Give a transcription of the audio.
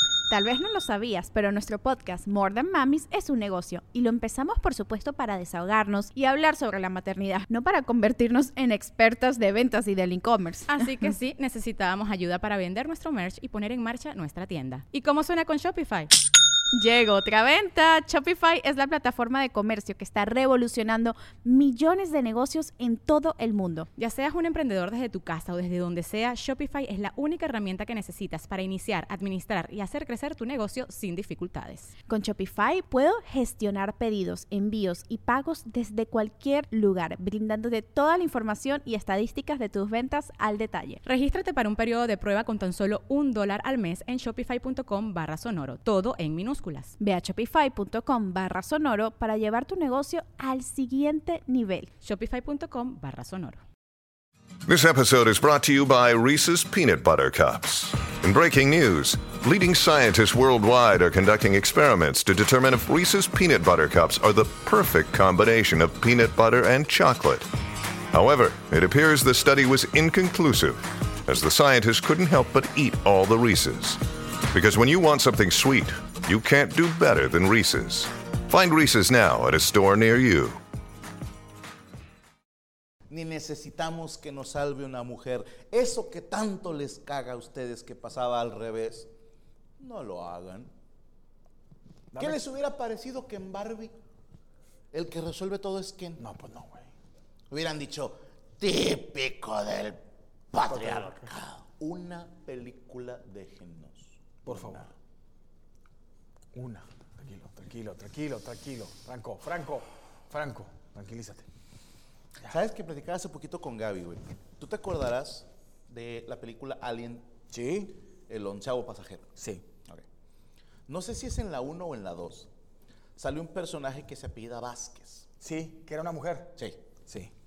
Tal vez no lo sabías, pero nuestro podcast More Than Mamis es un negocio y lo empezamos por supuesto para desahogarnos y hablar sobre la maternidad, no para convertirnos en expertas de ventas y del e-commerce. Ah, Así que sí, necesitábamos ayuda para vender nuestro merch y poner en marcha nuestra tienda. ¿Y cómo suena con Shopify? Llega otra venta. Shopify es la plataforma de comercio que está revolucionando millones de negocios en todo el mundo. Ya seas un emprendedor desde tu casa o desde donde sea, Shopify es la única herramienta que necesitas para iniciar, administrar y hacer crecer tu negocio sin dificultades. Con Shopify puedo gestionar pedidos, envíos y pagos desde cualquier lugar, brindándote toda la información y estadísticas de tus ventas al detalle. Regístrate para un periodo de prueba con tan solo un dólar al mes en shopify.com barra sonoro, todo en minúsculas. Ve a shopify.com barra sonoro para llevar tu negocio al siguiente nivel. Shopify.com barra sonoro. This episode is brought to you by Reese's Peanut Butter Cups. In breaking news, leading scientists worldwide are conducting experiments to determine if Reese's Peanut Butter Cups are the perfect combination of peanut butter and chocolate. However, it appears the study was inconclusive, as the scientists couldn't help but eat all the Reese's. Because when you want something sweet, you can't do better than Reese's. Find Reese's now at a store near you. Ni necesitamos que nos salve una mujer. Eso que tanto les caga a ustedes que pasaba al revés, no lo hagan. ¿Qué les hubiera parecido que en Barbie el que resuelve todo es Ken? No, pues no, güey. Hubieran dicho, típico del patriarcado. Una película, déjennos. Por favor. Una. Tranquilo, tranquilo, tranquilo, tranquilo. Franco, Franco, Franco, tranquilízate. ¿Sabes que platicaba hace poquito con Gaby, güey? ¿Tú te acordarás de la película Alien, ¿Sí? el onceavo pasajero? Sí. Ok. No sé si es en la 1 o en la 2. Salió un personaje que se apellida Vázquez. Sí, que era una mujer. Sí. Sí.